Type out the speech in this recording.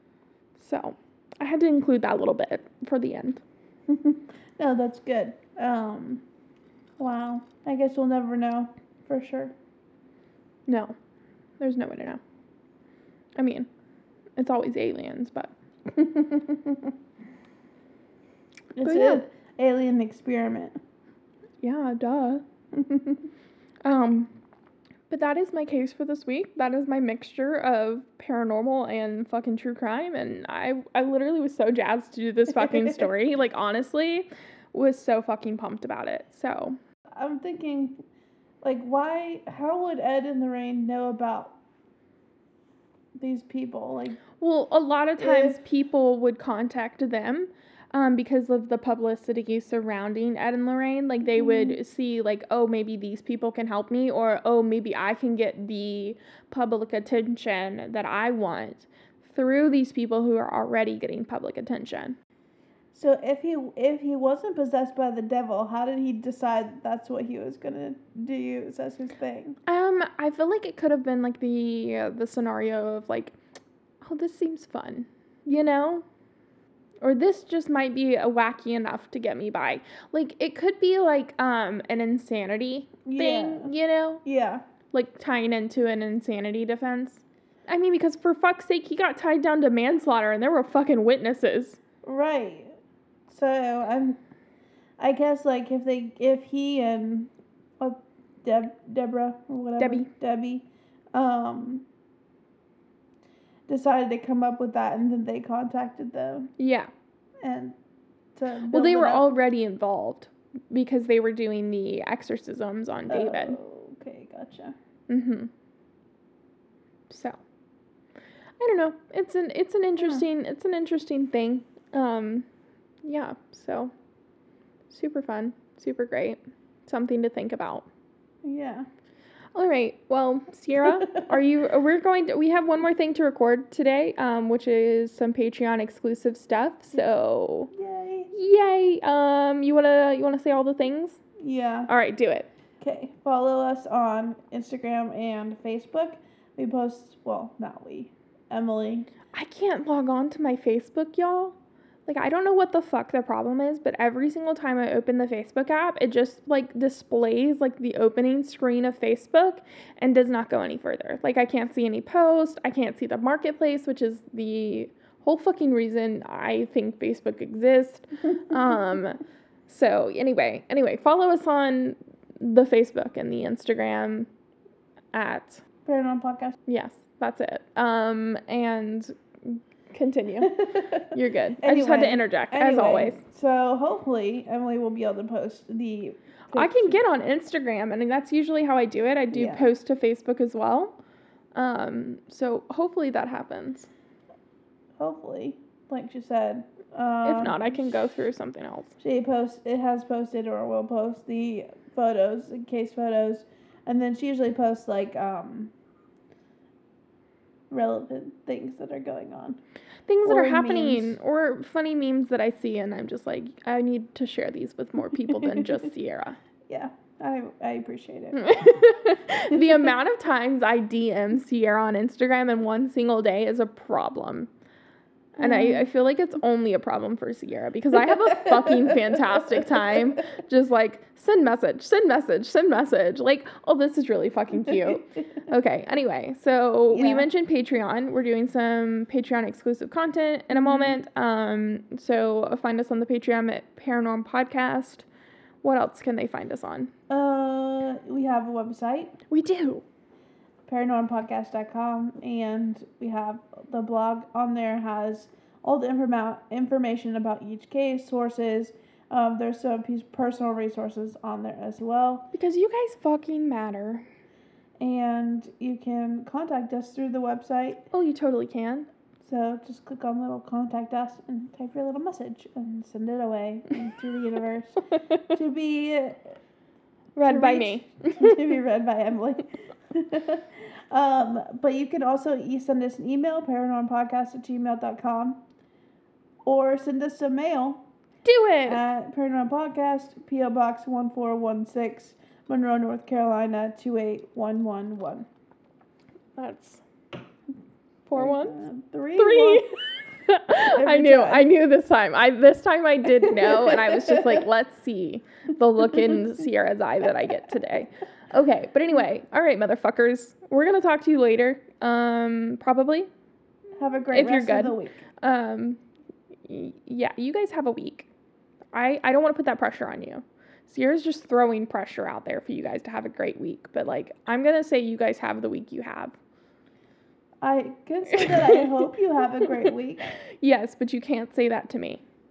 So, I had to include that little bit for the end. no, that's good. Um, wow. I guess we'll never know for sure. No, there's no way to know. I mean, it's always aliens, but It's yeah. an alien experiment. yeah, duh. Um, but that is my case for this week. That is my mixture of paranormal and fucking true crime, and I I literally was so jazzed to do this fucking story. like honestly, was so fucking pumped about it. So I'm thinking, like, why? How would Ed and Lorraine know about these people? Like, Well, a lot of times people would contact them um, because of the publicity surrounding Ed and Lorraine. Like they would see, like, oh, maybe these people can help me, or oh, maybe I can get the public attention that I want through these people who are already getting public attention. So if he if he wasn't possessed by the devil, how did he decide that's what he was gonna do as his thing? Um, I feel like it could have been like the uh, the scenario of like, oh, this seems fun, you know, or this just might be a wacky enough to get me by. Like it could be like um an insanity thing, you know, Yeah. like tying into an insanity defense. I mean, because for fuck's sake, he got tied down to manslaughter, and there were fucking witnesses. Right. So I'm, I guess like if they if he and, what, Deb Deborah or whatever Debbie. Debbie, um. Decided to come up with that, and then they contacted them, Yeah, and to. Well, they were up? already involved because they were doing the exorcisms on David. Oh, okay, gotcha. Mm-hmm. So, I don't know. It's an it's an interesting it's an interesting thing. Um, yeah. So, super fun, super great. Something to think about. Yeah. All right. Well, Sierra, are you? We're going to. We have one more thing to record today, um, which is some Patreon exclusive stuff. So, Yay. yay! Um, you wanna you wanna say all the things? Yeah. All right, do it. Okay. Follow us on Instagram and Facebook. We post. Well, not we. Emily. I can't log on to my Facebook, y'all. Like I don't know what the fuck the problem is, but every single time I open the Facebook app, it just like displays like the opening screen of Facebook and does not go any further. Like I can't see any posts, I can't see the marketplace, which is the whole fucking reason I think Facebook exists. um so anyway, anyway, follow us on the Facebook and the Instagram at Paranorm Podcast. yes, that's it. Um and continue. You're good. I just had to Anyway, interject, as always. So hopefully Emily will be able to post the. I can get on Instagram, and that's usually how I do it. I do Yeah. post to Facebook as well. Um, so hopefully that happens. Hopefully, like she said. Um, if not, I can go through something else. She posts. It has posted or will post the photos, case photos, and then she usually posts like um. Relevant things that are going on. Things that are happening, memes. or funny memes that I see, and I'm just like, I need to share these with more people than just Sierra. Yeah, I I appreciate it. the amount of times I DM Sierra on Instagram in one single day is a problem. And I, I feel like it's only a problem for Sierra because I have a fucking fantastic time just like send message, send message, send message. Like, oh, this is really fucking cute. Okay, anyway, so we mentioned Patreon. We're doing some Patreon exclusive content in a Mhm. moment. Um, so find us on the Patreon at Paranorm Podcast. What else can they find us on? uh, we have a website, We do. paranormpodcast.com, and we have the blog on there has all the informa- information about each case, sources. Um, there's some personal resources on there as well. Because you guys fucking matter. and you can contact us through the website. Oh, you totally can. So just click on little contact us and type your little message and send it away into the universe to be Read to by reach- me. to be read by Emily. um, but you can also e- send us an email, paranormpodcast at gmail.com, or send us a mail Do it. at Paranorm Podcast, P.O. Box 1416, Monroe, North Carolina 28111. That's four one. Uh, three. Three. one. I knew. time. I knew this time. I this time I did know, and I was just like, let's see the look in Sierra's eye that I get today. Okay, but anyway, all right, motherfuckers. We're gonna talk to you later. Um, probably. Have a great If you're rest of good. the week. Um, y- yeah, you guys have a week. I I don't want to put that pressure on you. Sierra's just throwing pressure out there for you guys to have a great week, but like I'm gonna say you guys have the week you have. I can say that I hope you have a great week. Yes, but you can't say that to me.